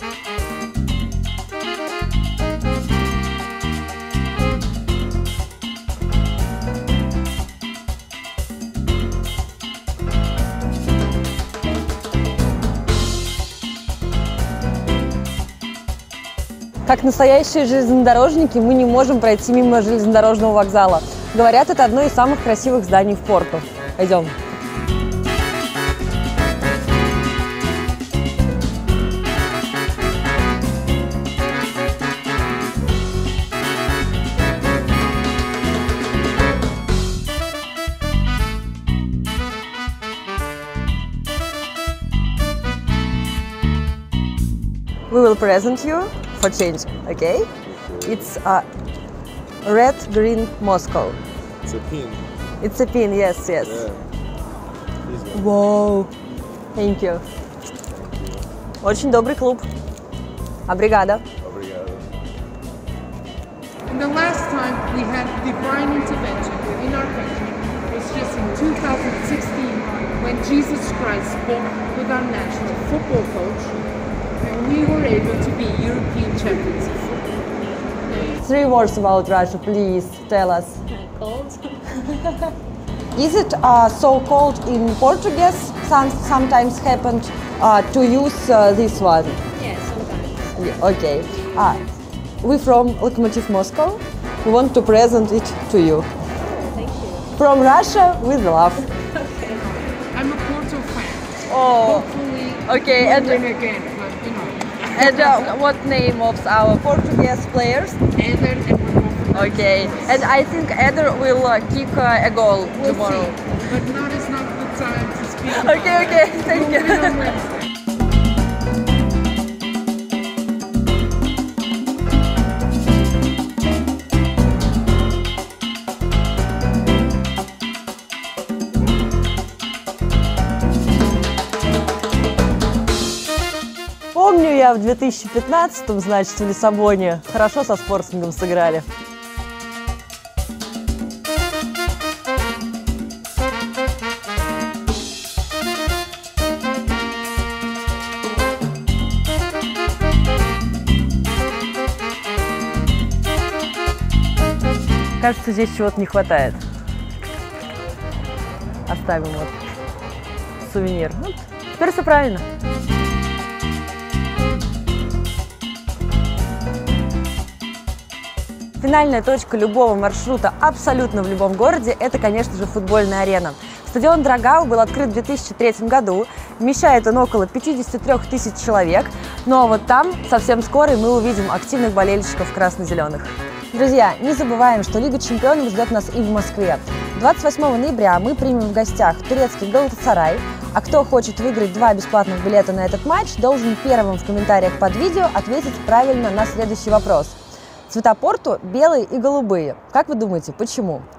Как настоящие железнодорожники мы не можем пройти мимо железнодорожного вокзала. Говорят, это одно из самых красивых зданий в порту. Пойдем. We will present you for change, okay? It's a red green Moscow. It's a pin. It's a pin, yes, yes. Yeah. Wow. Thank you. Thank you. Очень добрый клуб. Obrigada. And the last time we had divine intervention within our country was just in 2016 when Jesus Christ spoke with our national football coach and we were able to be European champions of football. Three words about Russia, please tell us. cold. Is it uh, so cold in Portuguese? Some, sometimes happened uh, to use uh, this one. yeah, sometimes. Yeah, Okay. Uh, we from Lokomotiv Moscow. We want to present it to you. Thank you. From Russia with love. okay. I'm a Porto fan. Oh, Hopefully Okay, we'll and- win again, but you know. And uh, what name of our Portuguese players? Eder and Okay, and I think Eder will uh, kick uh, a goal We'll tomorrow. see. But now is not the time to speak Okay, okay, thank you. Я в 2015-м, значит, в Лиссабоне хорошо со спортингом сыграли. Кажется, здесь чего-то не хватает. Оставим вот сувенир. Вот. Теперь все правильно. Финальная точка любого маршрута абсолютно в любом городе – это, конечно же, футбольная арена. Стадион Драгау был открыт в 2003 году, вмещает он около 53 тысяч человек, ну а вот там совсем скоро мы увидим активных болельщиков красно-зеленых. Друзья, не забываем, что Лига чемпионов ждет нас и в Москве. 28 ноября мы примем в гостях турецкий Галатасарай, а кто хочет выиграть два бесплатных билета на этот матч, должен первым в комментариях под видео ответить правильно на следующий вопрос – Цвета порту белые и голубые. Как вы думаете, почему?